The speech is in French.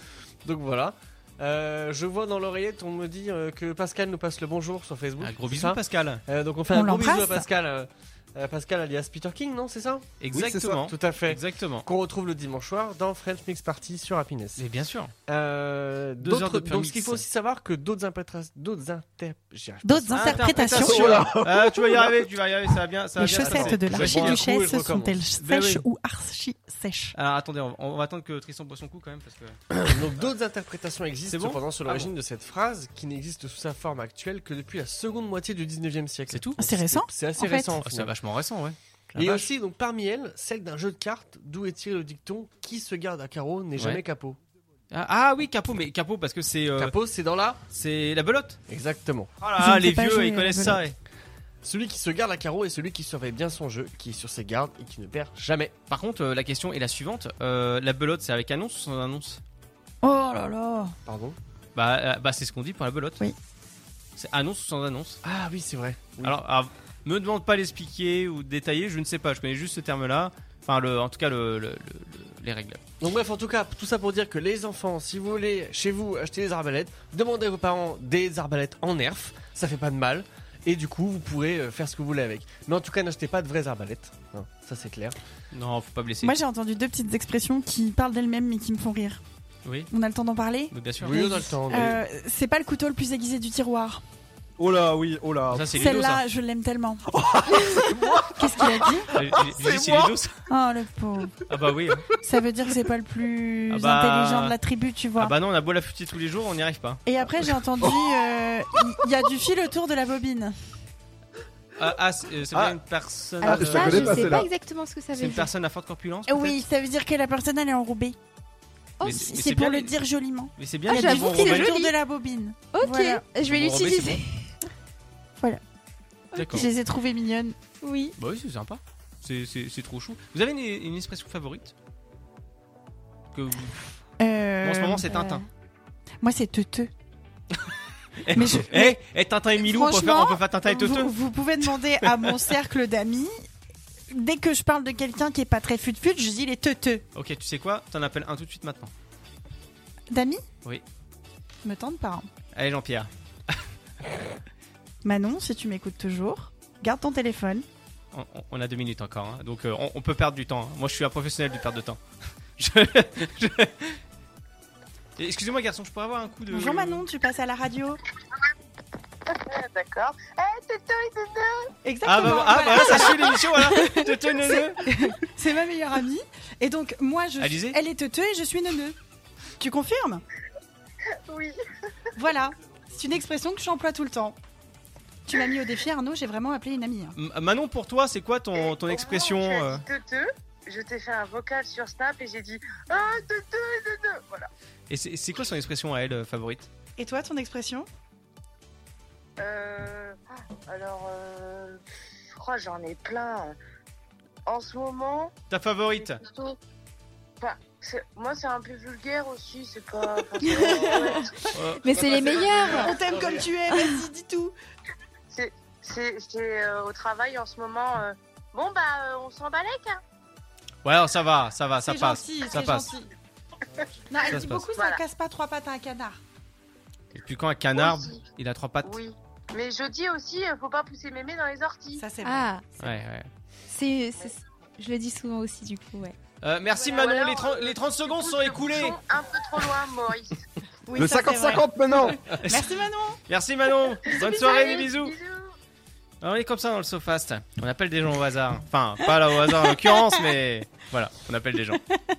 donc voilà. Euh, je vois dans l'oreillette, on me dit euh, que Pascal nous passe le bonjour sur Facebook. Un gros c'est bisou, ça Pascal. Euh, donc on fait On un gros bisou à l'embrasse. Pascal, euh, euh, Pascal alias Peter King, non C'est ça Exactement. Tout à fait. Exactement. Qu'on retrouve le dimanche soir dans French Mix Party sur Happiness. Mais bien sûr. Euh, Deux d'autres- heures de pur donc mix. ce qu'il faut aussi savoir que d'autres imprétations, d'autres inter- j'y arrive pas. D'autres interprétations. Interprétation. Oh Ah, tu vas y arriver, tu vas y arriver, ça va bien. Ça va Les bien se chaussettes passer. de Je l'archiduchesse vais boire un coup et je sont-elles Ben sèches oui. ou archi sèches Alors attendez, on va, on va attendre que Tristan boit son coup quand même parce que. Donc d'autres interprétations existent C'est bon cependant sur Ah l'origine de cette phrase qui n'existe sous sa forme actuelle que depuis la seconde moitié du 19e siècle. C'est tout Ah, C'est récent, C'est assez en fait. récent. en Ah, final. vachement récent, ouais. La Et vache. aussi, donc parmi elles, celle d'un jeu de cartes d'où est tiré le dicton qui se garde à carreau n'est Ouais. jamais capot. Ah, ah oui, capot, mais capot parce que c'est euh, Capot, c'est dans la. c'est la belote. Exactement. Oh Je là, ne les sais pas vieux, jouer ils à la connaissent ça. ouais. Celui qui se garde à carreau est celui qui surveille bien son jeu, qui est sur ses gardes et qui ne perd jamais. Par contre, euh, la question est la suivante Euh, la belote, c'est avec annonce ou sans annonce Oh là là Pardon Bah, euh, bah c'est ce qu'on dit pour la belote. Oui. C'est annonce ou sans annonce Ah oui, c'est vrai. Oui. Alors, alors, me demande pas l'expliquer ou de détailler, je ne sais pas. Je connais juste ce terme-là. Enfin, le, en tout cas, le, le- le- le- les règles. Donc, bref, en tout cas, tout ça pour dire que les enfants, si vous voulez chez vous acheter des arbalètes, demandez à vos parents des arbalètes en nerf, ça fait pas de mal. Et du coup, vous pourrez euh, faire ce que vous voulez avec. Mais en tout cas, n'achetez pas de vraies arbalètes. hein, ça, c'est clair. Non, faut pas blesser. Moi j'ai entendu deux petites expressions qui parlent d'elles-mêmes mais qui me font rire. Oui, On a le temps d'en parler mais bien sûr. Oui, on a le temps. mais- Euh, C'est pas le couteau le plus aiguisé du tiroir. Oh là, oui, oh là. Ça, c'est les dos, ça. Oh, Celle-là, je l'aime tellement. Qu'est-ce qu'il a dit J'ai- j'ai- j'ai dit, c'est les dos, ça. Oh le pauvre. Ah bah oui. hein. Ça veut dire que c'est pas le plus Ah bah- intelligent de la tribu, tu vois. Ah bah non, on a beau l'affûter tous les jours, on n'y arrive pas. Et après j'ai entendu, euh, il y a du fil autour de la bobine. Ah, ah, c'est euh, c'est Ah. pas une personne. Alors je euh, ça, connais je pas sais celle-là. pas exactement ce que ça c'est veut une dire. Euh, personne à forte corpulence. Ah Oui, ça veut dire que la personne elle est enrobée. peut-être Oh, Mais mais C'est pour bien le les- dire joliment. Mais c'est bien Ah, les j'avoue petits qu'il bons est le robés. tour joli. de la bobine. Ok, Voilà. je vais Bon, robé, l'utiliser. D'accord. Je les ai trouvées mignonnes. Oui. Bah oui, c'est sympa. C'est- C'est c'est trop chou. Vous avez une, une expression favorite que vous- Euh, En ce moment, c'est Tintin. Moi, c'est teuteux. mais je- Eh, eh, Tintin et Milou, on peut, faire, Franchement, on peut faire Tintin et Toto. Vous, vous pouvez demander à mon cercle d'amis. Dès que je parle de quelqu'un qui est pas très fut-fut, je dis les teuteux. Ok, tu sais quoi T'en appelles un tout de suite maintenant. D'amis Oui. Je me tente pas. hein. Allez, Jean-Pierre. Manon, si tu m'écoutes toujours. garde ton téléphone. On, on- on a deux minutes encore, hein. donc euh, on, on peut perdre du temps. hein. Moi, je suis un professionnel du perte de temps. Je- je- Et Excusez-moi, garçon, je pourrais avoir un coup de. Bonjour Manon, tu passes à la radio. D'accord. Eh, Toto et Dodo Exactement. Ah bah, ah, bah, ça suit l'émission, voilà. Teuteux et neuneu. C'est- C'est ma meilleure amie. Et donc, moi, je suis- Alizée elle est teuteux et je suis neuneu. Tu confirmes Oui. Voilà. C'est une expression que j'emploie tout le temps. Tu m'as mis au défi, Arnaud, j'ai vraiment appelé une amie. hein. M- Manon, pour toi, c'est quoi ton, ton expression Tu as euh, dit Toto, je t'ai fait un vocal sur Snap et j'ai dit Ah, Toto et Dodo Voilà. Et c'est c'est quoi son expression à elle euh, favorite Et toi, ton expression Euh, alors, euh, je crois que j'en ai plein. En ce moment, Ta favorite plutôt- enfin, c'est- moi c'est un peu vulgaire aussi, c'est pas. enfin, Euh, Mais c'est les meilleurs On t'aime comme tu es, vas-y, dis tout C'est c'est- c'est, euh, au travail en ce moment. euh, bon bah, euh, on s'en balèque, hein Ouais, alors ça va, ça va, Ah, ça C'est passe. gentil, ça c'est passe. gentil. Non, Ça se elle dit passe. beaucoup, ça Voilà. casse pas trois pattes à un canard. Et puis quand un canard, il a trois pattes. Oui. Mais je dis aussi, euh, faut pas pousser mémé dans les orties. Ça c'est Ah, Ouais, ouais. c'est, c'est- je le dis souvent aussi du coup, ouais. Euh, merci Voilà, Manon, alors, les, 30, les 30 secondes sont écoulées. Un peu trop loin, Maurice. Le 50-50 maintenant Merci Manon Merci Manon. Bonne soirée, des bisous. bisous. Alors, on est comme ça dans le SoFast. On appelle des gens au hasard. Enfin, pas là au hasard en l'occurrence, mais voilà, on appelle des gens.